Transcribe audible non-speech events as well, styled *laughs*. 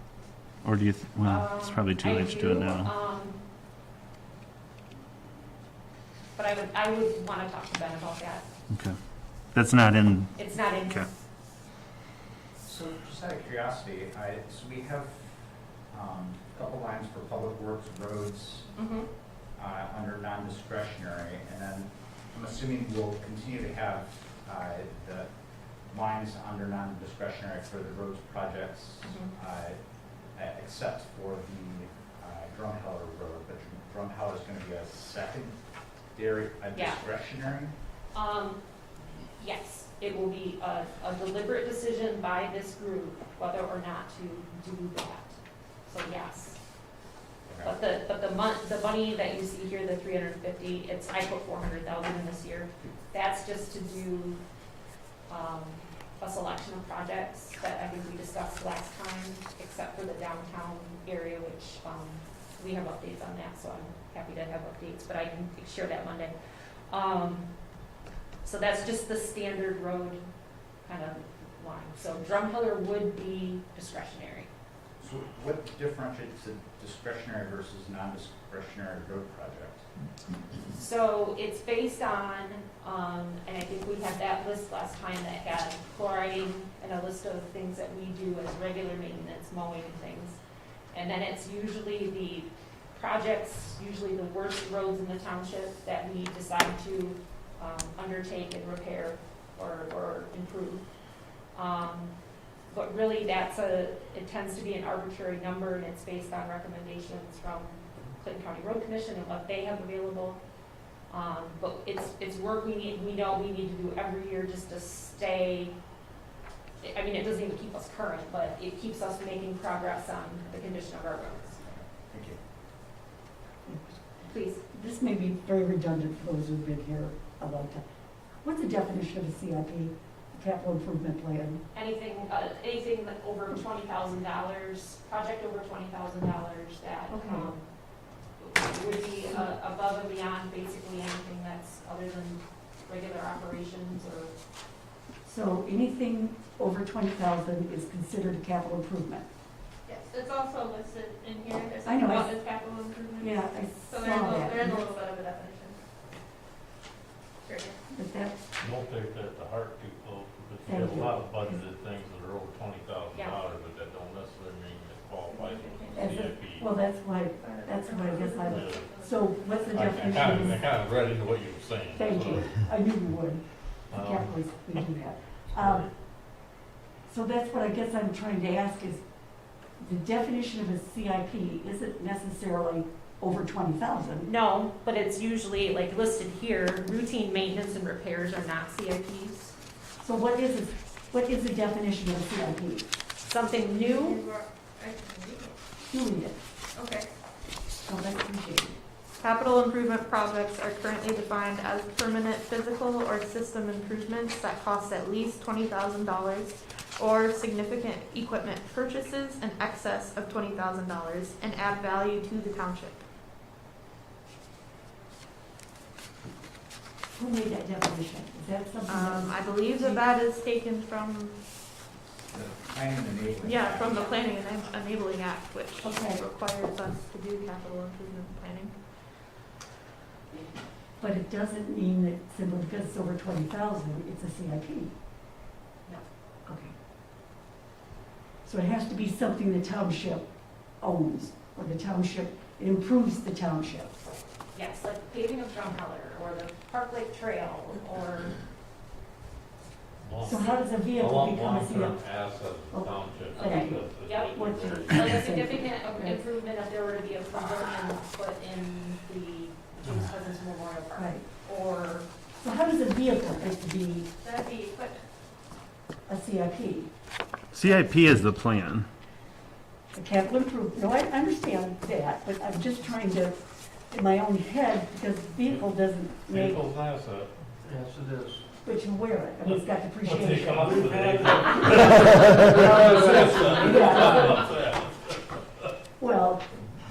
Or do you, th- well, it's Um, probably too I late to do it now. um, But I would, I would want to talk to Ben about that. Okay. That's not in, It's not in here. Okay. So just out of curiosity, I, so we have, um, a couple lines for public works, roads, Mhm. uh, under non-discretionary, and then I'm assuming we'll continue to have, uh, the lines under non-discretionary for the roads projects, Mhm. uh, e- except for the, uh, Drumheller Road, but Drumheller's gonna be a secondary, a Yeah. discretionary? Um, yes, it will be a, a deliberate decision by this group whether or not to do that. So yes, Okay. but the, but the mon, the money that you see here, the three hundred and fifty, it's, I put four hundred thousand in this year. That's just to do, um, a selection of projects that I think we discussed last time, except for the downtown area, which, um, we have updates on that, so I'm happy to have updates, but I can share that Monday. Um, so that's just the standard road kind of line. So Drumheller would be discretionary. So what differentiates a discretionary versus non-discretionary road project? So it's based on, um, and I think we had that list last time that had chlorine and a list of things that we do as regular maintenance, mowing and things. And then it's usually the projects, usually the worst roads in the township that we decide to, um, undertake and repair or, or improve. Um, but really that's a, it tends to be an arbitrary number and it's based on recommendations from Clinton County Road Commission and what they have available. Um, but it's, it's work we need, we know we need to do every year just to stay, I mean, it doesn't even keep us current, but it keeps us making progress on the condition of our roads. Thank you. Please, This may be very redundant for those who've been here a long time. What's the definition of a CIP, capital improvement plan? anything, uh, anything that over twenty thousand dollars, project over twenty thousand dollars that, Okay. um, would be, uh, above and beyond basically anything that's other than regular operations or So anything over twenty thousand is considered a capital improvement. Yes, it's also listed in here, there's I something know, I- about the capital improvement. Yeah, I So saw there's a, there's a that. little bit of a definition. Sure. But that, Don't take that to heart too close, because we Thank have a you. lot of budgeted things that are over twenty thousand Yeah. dollars, but that don't necessarily mean it qualifies as As a a- CIP. well, that's why, that's what I guess I, Yeah. so what's the I I kind of, I definition? kind of read into what you were saying. Thank so, you, I knew you would, The um, capital, is- we do that. Um, So that's what I guess I'm trying to ask is, the definition of a CIP isn't necessarily over twenty thousand. No, but it's usually like listed here, routine maintenance and repairs are not CIPs. So what is, it- what is the definition of CIP? Something new, You are- I can read it. Doing it, Okay. so that's appreciated. Capital improvement projects are currently defined as permanent physical or system improvements that cost at least twenty thousand dollars or significant equipment purchases in excess of twenty thousand dollars and add value to the township. Who made that definition? Is that something Um, I that, believe that that is taken from, The Planning and enabling. yeah, act. from the Planning and Enabling Act, which Okay. requires us to do capital improvement planning. but it doesn't mean that simply because it's over twenty thousand, it's a CIP? No. Okay. So it has to be something the township owns, or the township improves the township. yes, like paving of Drumheller or the Park Lake Trail or, long- So how does a A vehicle long, become a long-term CIP? asset of the Oh, township. okay. That's- that's- Yep. What's that's- your- like a significant improvement if there were to be a pavilion put in the James Cousins Memorial Park. Right, Or, so how does a vehicle get to be That'd be equipment. a CIP? CIP is the plan. The capital improvement, no, I understand that, but I'm just trying to, in my own head, because vehicle doesn't make, Vehicle's an asset. Yes, it is. but you wear it, I mean, it's got We'll take depreciation. *laughs* off the vehicle. Yeah. Well,